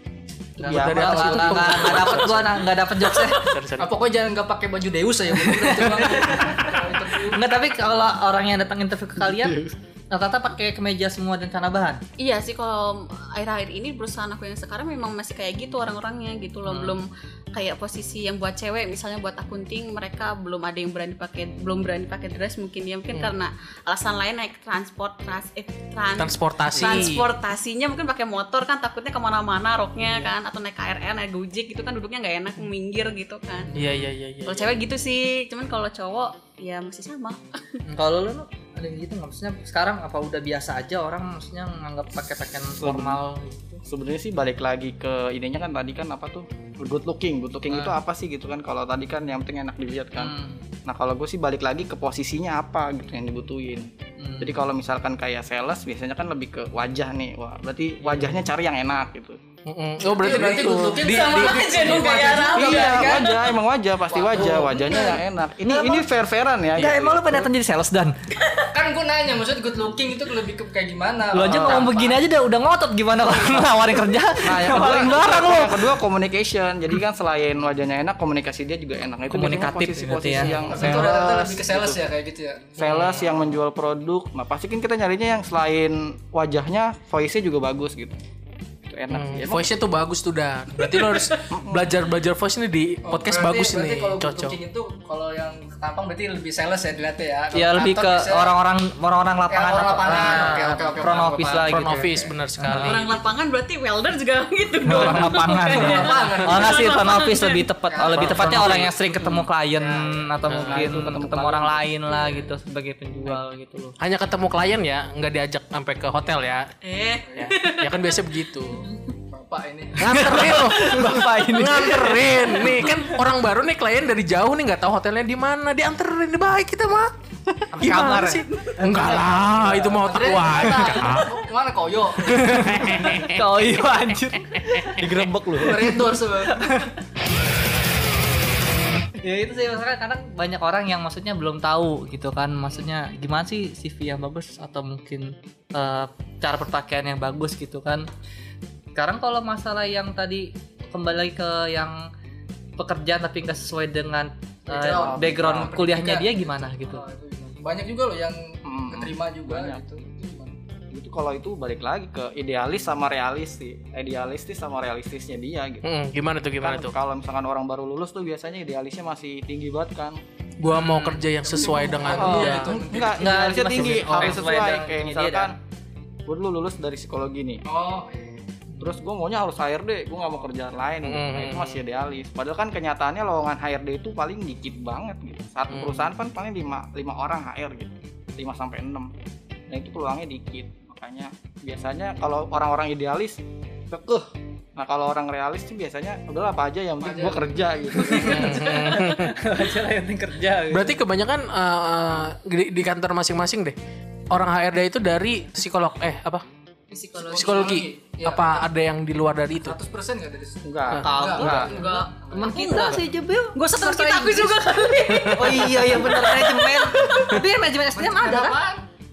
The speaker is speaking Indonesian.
nggak Biar dari atas itu. nggak dapat gua nah, nggak dapat jokesnya. Sorry, sorry. Ah, pokoknya jangan nggak pakai baju Deus ya. Enggak tapi kalau orang yang datang interview ke kalian rata-rata pakai kemeja semua dan celana bahan. Iya sih kalau akhir-akhir ini perusahaan aku yang sekarang memang masih kayak gitu orang-orangnya gitu loh belum kayak posisi yang buat cewek misalnya buat akunting mereka belum ada yang berani pakai belum berani pakai dress mungkin ya mungkin karena alasan lain naik transport trans, eh, trans- Transportasi. transportasinya mungkin pakai motor kan takutnya kemana-mana roknya kan atau naik KRL naik gojek gitu kan duduknya nggak enak minggir gitu kan Iya, iya, iya, iya. kalau cewek gitu sih cuman kalau cowok ya masih sama Kalau lu lu ada yang gitu nggak? Maksudnya sekarang apa udah biasa aja orang maksudnya nganggap pakai pakaian formal gitu. Sebenarnya sih balik lagi ke idenya kan tadi kan apa tuh good looking, good looking itu apa sih gitu kan? Kalau tadi kan yang penting enak dilihat kan. Iya. Hmm. Nah kalau gue sih balik lagi ke posisinya apa gitu yang dibutuhin. Hmm. Jadi kalau misalkan kayak sales biasanya kan lebih ke wajah nih. Wah berarti wajahnya cari yang enak gitu. Mm-mm. Oh, berarti Berarti gitu. good looking Di- sama di- aja dong kayak Arab. Iya kan? wajah emang wajah pasti wajah wajahnya yang enak. Ini ini fair fairan ya. Nggak, gitu. emang lu pada datang jadi sales dan kan gue nanya maksud good looking itu lebih ke kayak gimana lu aja ngomong begini aja udah udah ngotot gimana kalau lu nawarin kerja Nah, yang kedua, nawarin barang lu yang kedua communication. Jadi kan selain wajahnya enak, komunikasi dia juga enak. Nah, Itu Komunikatif biasanya berarti posisi-posisi ya. yang Maksudnya itu rata-rata sales, lebih ke sales gitu. ya kayak gitu ya Sales yang menjual produk. Nah, pasti kan kita nyarinya yang selain wajahnya, voice-nya juga bagus gitu. Itu enak sih. Hmm, Emang voice-nya tuh bagus tuh dan berarti lo harus belajar belajar voice ini di Oh, podcast berarti- bagus berarti ini kalau good cocok looking itu kalau yang tampang berarti lebih sales ya dilihatnya ya Iya, Kalau ya lebih ke kantor biasanya- orang-orang orang-orang lapangan Ya, orang atau- lapangan. Ah, Oke, oke, oke, front paham, office paham. lah front gitu office benar sekali orang lapangan berarti welder juga gitu dong orang lapangan ya. lapangan. oh nggak sih front office lebih tepat Ya, oh, lebih tepatnya orang yang sering ketemu Hmm. klien atau nah, mungkin itu ketemu ketemu klien. orang lain lah gitu sebagai penjual gitu loh hanya ketemu klien ya nggak diajak sampai ke hotel ya eh ya, ya kan biasa begitu bapak ini nganterin loh Bapak ini. nganterin nih kan orang baru nih klien dari jauh nih nggak tahu hotelnya di mana dianterin di baik kita mah kamar gimana ya? sih enggak lah itu mau Andre, takuan kita- kemana koyo Oh, Kau iya anjir. Digerebek lu. Beritur sebenarnya ya itu sih maksudnya kadang banyak orang yang maksudnya belum tahu gitu kan maksudnya gimana sih CV yang bagus atau mungkin eh, cara berpakaian yang bagus gitu kan sekarang kalau masalah yang tadi kembali lagi ke yang pekerjaan tapi nggak sesuai dengan eh, Background. background, Iya. kuliahnya dia gimana gitu Oh, itu gimana. banyak juga loh yang Hmm. keterima juga Banyak. gitu Itu gimana? Itu Gitu, kalau itu balik lagi ke idealis sama realistis. Idealistis sama realistisnya dia gitu. Hmm, gimana tuh gimana Kan tuh Kalau misalkan orang baru lulus tuh biasanya idealisnya masih tinggi banget kan. gua mau kerja yang sesuai dengan Oh, dia gitu. Enggak, Nggak, idealisnya masih tinggi, sesuai harus sesuai sesuai. dengan Kayak ini dia misalkan, gue dulu lulus dari psikologi nih. oh iya. Terus gue maunya harus HRD, gue nggak mau kerjaan lain. gitu. Nah, Hmm. itu masih idealis. Padahal kan kenyataannya lowongan HRD itu paling dikit banget gitu. Satu Hmm. perusahaan kan paling 5, lima orang HR gitu. 5 sampai 6. Nah, itu peluangnya dikit. Makanya biasanya kalau orang-orang idealis kekeh. Nah, kalau orang realis tuh biasanya udahlah apa aja yang penting Apa aja. gue kerja gitu. aja yang penting kerja berarti kebanyakan eh, di, di kantor masing-masing deh orang HRD itu dari psikolog eh apa psikologi psikologi Iya. apa ada yang di luar dari itu 100% persen nggak dari situ Enggak. tahu Enggak, enggak. enggak teman kita enggak sih Jebil gue setelah Bahasa kita aku Inggris. juga kali Oh iya iya bener manajemen. tapi manajemen SDM ada kan apaan?